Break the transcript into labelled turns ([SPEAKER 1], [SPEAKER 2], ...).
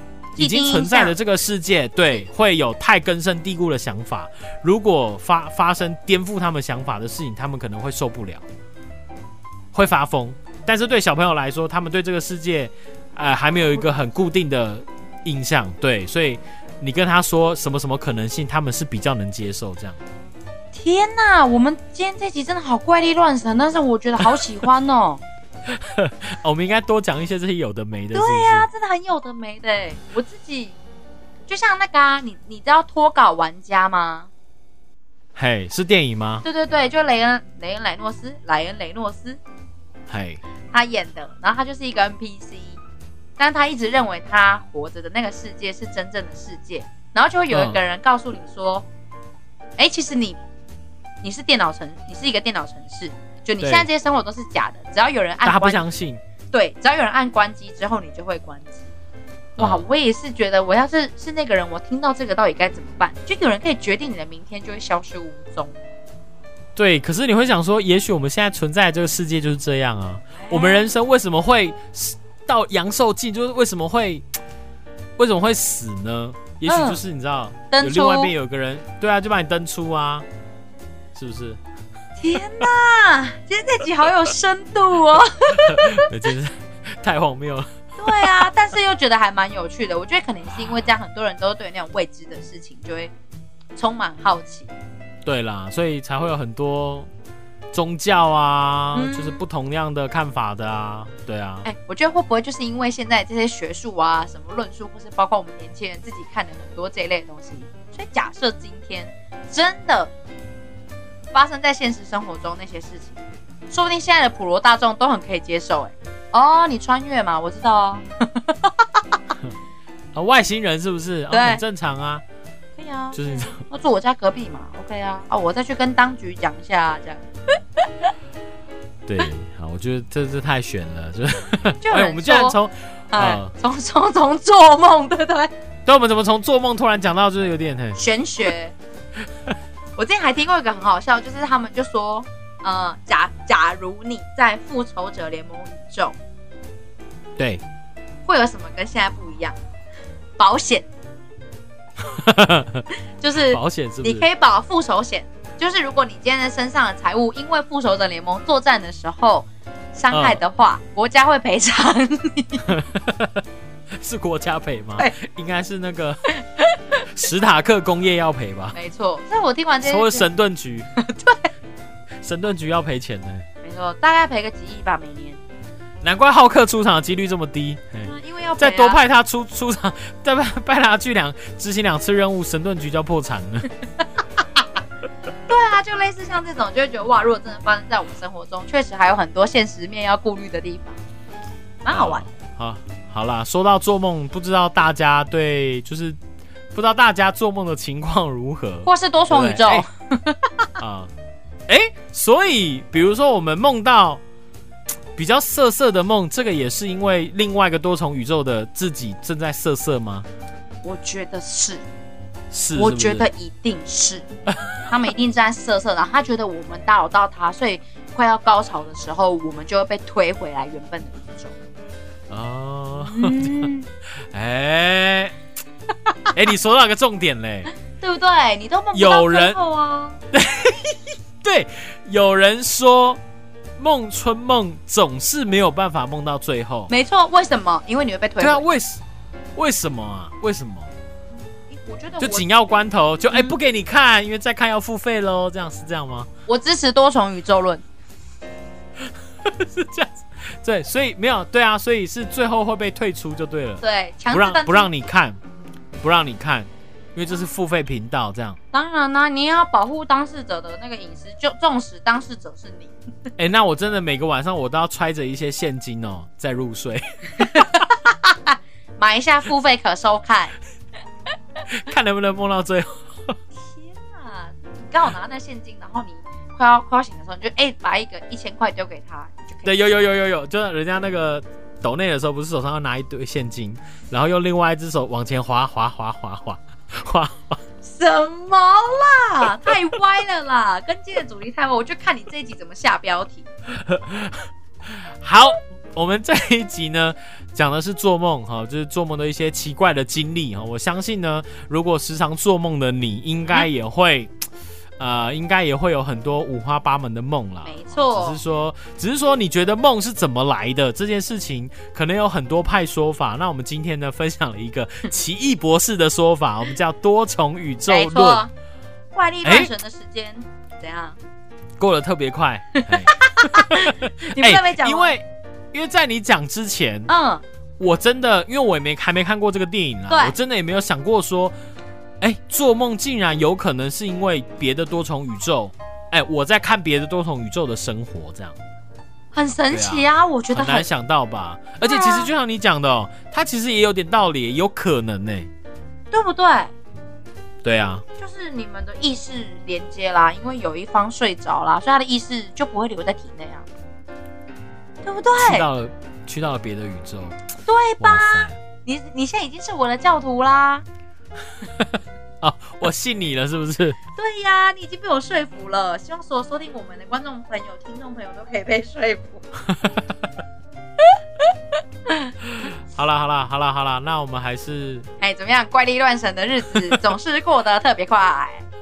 [SPEAKER 1] 已经存在的这个世界，对，会有太根深蒂固的想法。如果发发生颠覆他们想法的事情，他们可能会受不了，会发疯。但是对小朋友来说，他们对这个世界，呃，还没有一个很固定的印象，对，所以你跟他说什么什么可能性，他们是比较能接受这样。
[SPEAKER 2] 天哪，我们今天这集真的好怪力乱神，但是我觉得好喜 欢
[SPEAKER 1] 哦，
[SPEAKER 2] 哦。
[SPEAKER 1] 我们应该多讲一些这些有的没的，是
[SPEAKER 2] 对
[SPEAKER 1] 不
[SPEAKER 2] 啊，
[SPEAKER 1] 是？
[SPEAKER 2] 真的很有的没的欸。我自己就像那个啊，你你知道脱稿玩家吗？
[SPEAKER 1] 嘿，是电影吗？
[SPEAKER 2] 对对对，就雷恩雷恩雷诺斯莱恩雷诺斯
[SPEAKER 1] 嘿，
[SPEAKER 2] 他演的，然后他就是一个 NPC，但他一直认为他活着的那个世界是真正的世界，然后就会有一个人告诉你说，
[SPEAKER 1] 嗯
[SPEAKER 2] 哎、其实你你是电脑城，你是一个电脑城市，就你
[SPEAKER 1] 对
[SPEAKER 2] 现在这些生活都是假的，只要有人
[SPEAKER 1] 大
[SPEAKER 2] 按
[SPEAKER 1] 家不
[SPEAKER 2] 关
[SPEAKER 1] 相信。
[SPEAKER 2] 对，只要有人按关机之后，你就会关机。哇，
[SPEAKER 1] 嗯
[SPEAKER 2] 我也是觉得，我要是是那个人，我听到这个到底该怎么办？就有人可以决定你的明天就会消失无踪。
[SPEAKER 1] 对，可是你会想说，也许我们现在存在的这个世界就是这样啊。我们人生为什么会到阳寿尽？就是为什么会为什么会死呢？也许
[SPEAKER 2] 嗯
[SPEAKER 1] 就是你知道，
[SPEAKER 2] 登
[SPEAKER 1] 有
[SPEAKER 2] 出
[SPEAKER 1] 另外一边有个人，对啊，就把你登出啊，是不 是？
[SPEAKER 2] 哎天哪， 今天这集好有深度 哦！
[SPEAKER 1] 对真是太荒谬了。
[SPEAKER 2] 对啊，但是又觉得还蛮有趣的。我觉得可能是因为这样，很多人都对那种未知的事情就会充满好奇。
[SPEAKER 1] 对啦，所以才会有很多宗教啊，
[SPEAKER 2] 嗯
[SPEAKER 1] 就是不同样的看法的啊，对啊。
[SPEAKER 2] 哎，我觉得会不会就是因为现在这些学术啊、什么论述，或是包括我们年轻人自己看的很多这一类的东西，所以假设今天真的发生在现实生活中那些事情，说不定现在的普罗大众都很可以接受、哎，哦，你穿越嘛，我知道哦，
[SPEAKER 1] 啊，外星人是不是？啊
[SPEAKER 2] 对
[SPEAKER 1] 很正常啊，
[SPEAKER 2] 可以啊，
[SPEAKER 1] 就是你知道
[SPEAKER 2] 那住我家隔壁嘛，OK 啊，哦，我再去跟当局讲一下、啊， 这样
[SPEAKER 1] 对。好，我觉得这这太悬了，就是
[SPEAKER 2] 就有
[SPEAKER 1] 哎，
[SPEAKER 2] 人
[SPEAKER 1] 我们居然
[SPEAKER 2] 说
[SPEAKER 1] 从
[SPEAKER 2] 哎
[SPEAKER 1] 呃，
[SPEAKER 2] 从从从做梦，对不对？
[SPEAKER 1] 对，我们怎么从做梦突然讲到就是有点很
[SPEAKER 2] 玄学。 我之前还听过一个很好笑，就是他们就说，呃，假假如你在复仇者联盟宇宙
[SPEAKER 1] 对，
[SPEAKER 2] 会有什么跟现在不一样？保险，就是
[SPEAKER 1] 保险哎是不
[SPEAKER 2] 你可
[SPEAKER 1] 是？
[SPEAKER 2] 以保复仇险，就是如果你今天的身上的财物因为复仇者联盟作战的时候伤害的话，
[SPEAKER 1] 嗯
[SPEAKER 2] 国家会 赔偿。
[SPEAKER 1] 是国家赔吗
[SPEAKER 2] 对？
[SPEAKER 1] 应该是那个 史塔克工业要赔吧，
[SPEAKER 2] 没错，所以我听完这
[SPEAKER 1] 或者
[SPEAKER 2] 些，
[SPEAKER 1] 神盾 局，对，神盾局要赔钱呢。
[SPEAKER 2] 没错，大概赔个几亿吧，每年。
[SPEAKER 1] 难怪浩克出场的几率这么低，嘿
[SPEAKER 2] 嗯，因为要
[SPEAKER 1] 哎再
[SPEAKER 2] 赔啊
[SPEAKER 1] 多派他出出场，再派派他去两执行两次任务，神盾局就要破产了。
[SPEAKER 2] 对啊，就类似像这种，就会觉得哇，如果真的发生在我们生活中，确实还有很多现实面要顾虑的地方， 蛮好玩的。
[SPEAKER 1] 好，好啦，说到做梦，不知道大家对就是不知道大家做梦的情况如何
[SPEAKER 2] 或是多重宇宙，
[SPEAKER 1] 对 啊？哎、所以比如说我们梦到比较色色的梦，这个也是因为另外一个多重宇宙的自己正在色色吗？
[SPEAKER 2] 我觉得是，
[SPEAKER 1] 是，
[SPEAKER 2] 我
[SPEAKER 1] 是不
[SPEAKER 2] 觉
[SPEAKER 1] 是
[SPEAKER 2] 得一定 是，他们一定正在瑟瑟，然后他觉得我们打扰到他，所以快要高潮的时候，我们就会被推回来原本的宇 宙。
[SPEAKER 1] 哦，
[SPEAKER 2] 嗯，
[SPEAKER 1] 哎、哎、你说到一个重点嘞。
[SPEAKER 2] 对不对？你都梦不到
[SPEAKER 1] 有人
[SPEAKER 2] 最后啊，
[SPEAKER 1] 对，有人说梦春梦总是没有办法梦到最后。
[SPEAKER 2] 没错。为什么？因为你会被
[SPEAKER 1] 对
[SPEAKER 2] 推回
[SPEAKER 1] 啊，
[SPEAKER 2] 来。
[SPEAKER 1] 为什为什么啊？为什么？
[SPEAKER 2] 我觉得
[SPEAKER 1] 就
[SPEAKER 2] 我
[SPEAKER 1] 紧要关头就哎、
[SPEAKER 2] 嗯
[SPEAKER 1] 不给你看，因为再看要付费喽，这样是这样吗？
[SPEAKER 2] 我支持多重宇宙论。
[SPEAKER 1] 是这样子。对，所以没有对啊，所以是最后会被退出就对了，
[SPEAKER 2] 对，强
[SPEAKER 1] 不
[SPEAKER 2] 制
[SPEAKER 1] 让
[SPEAKER 2] 登
[SPEAKER 1] 不让你看，不让你看，因为这是付费频道这样。
[SPEAKER 2] 当然啦、你也要保护当事者的那个隐私，就纵使当事者是你，
[SPEAKER 1] 哎、那我真的每个晚上我都要揣着一些现金哦，在入睡，
[SPEAKER 2] 买一下付费可收 看。
[SPEAKER 1] 看能不能梦到最后。
[SPEAKER 2] 天啊！你刚好拿那现金，然后你快要快要醒的时候，你就哎、把一个一千块丢给他，你就可以
[SPEAKER 1] 对，有有有有有，就是人家那个抖内的时候，不是手上要拿一堆现金，然后用另外一只手往前滑滑滑滑滑滑，
[SPEAKER 2] 什么啦？太歪了啦， 跟今天的主题太歪，我就看你这一集怎么下标题。
[SPEAKER 1] 好，我们这一集呢讲的是做梦哈、就是做梦的一些奇怪的经历哈、我相信呢，如果时常做梦的你，应该也会，呃，应该也会有很多五花八门的梦啦。
[SPEAKER 2] 没错
[SPEAKER 1] 啊只是说，只是说你觉得梦是怎么来的这件事情，可能有很多派说法。那我们今天呢，分享了一个奇异博士的说法，我们叫多重宇宙
[SPEAKER 2] 没
[SPEAKER 1] 论
[SPEAKER 2] 错。，怪力乱神的时间、怎样？
[SPEAKER 1] 过得特别 快。哎
[SPEAKER 2] 你们
[SPEAKER 1] 哎
[SPEAKER 2] 还没讲完、
[SPEAKER 1] 因为因为在你讲之前，
[SPEAKER 2] 嗯，
[SPEAKER 1] 我真的因为我也没还没看过这个电影
[SPEAKER 2] 对
[SPEAKER 1] 啦，我真的也没有想过说，哎，做梦竟然有可能是因为别的多重宇宙，哎，我在看别的多重宇宙的生活这样。
[SPEAKER 2] 很神奇啊，我觉得
[SPEAKER 1] 很
[SPEAKER 2] 很啊
[SPEAKER 1] 难想到吧？而且其实就像你讲的、哦，它其实也有点道理，有可能呢、
[SPEAKER 2] 对不对？
[SPEAKER 1] 对啊，
[SPEAKER 2] 就是你们的意识连接啦，因为有一方睡着啦，所以他的意识就不会留在体内啊，对不对？
[SPEAKER 1] 去到了去到了别的宇宙，
[SPEAKER 2] 对
[SPEAKER 1] 哇
[SPEAKER 2] 吧？
[SPEAKER 1] 塞！
[SPEAKER 2] 你你现在已经是我的教徒啦，
[SPEAKER 1] 啊，我信你了，是不是？
[SPEAKER 2] 对呀，你已经被我说服了。希望所有收听我们的观众朋友、听众朋友都可以被说服。
[SPEAKER 1] 好啦，好啦，好啦，好啦，那我们还是
[SPEAKER 2] 哎，怎么样？怪力乱神的日子总是过得特别快。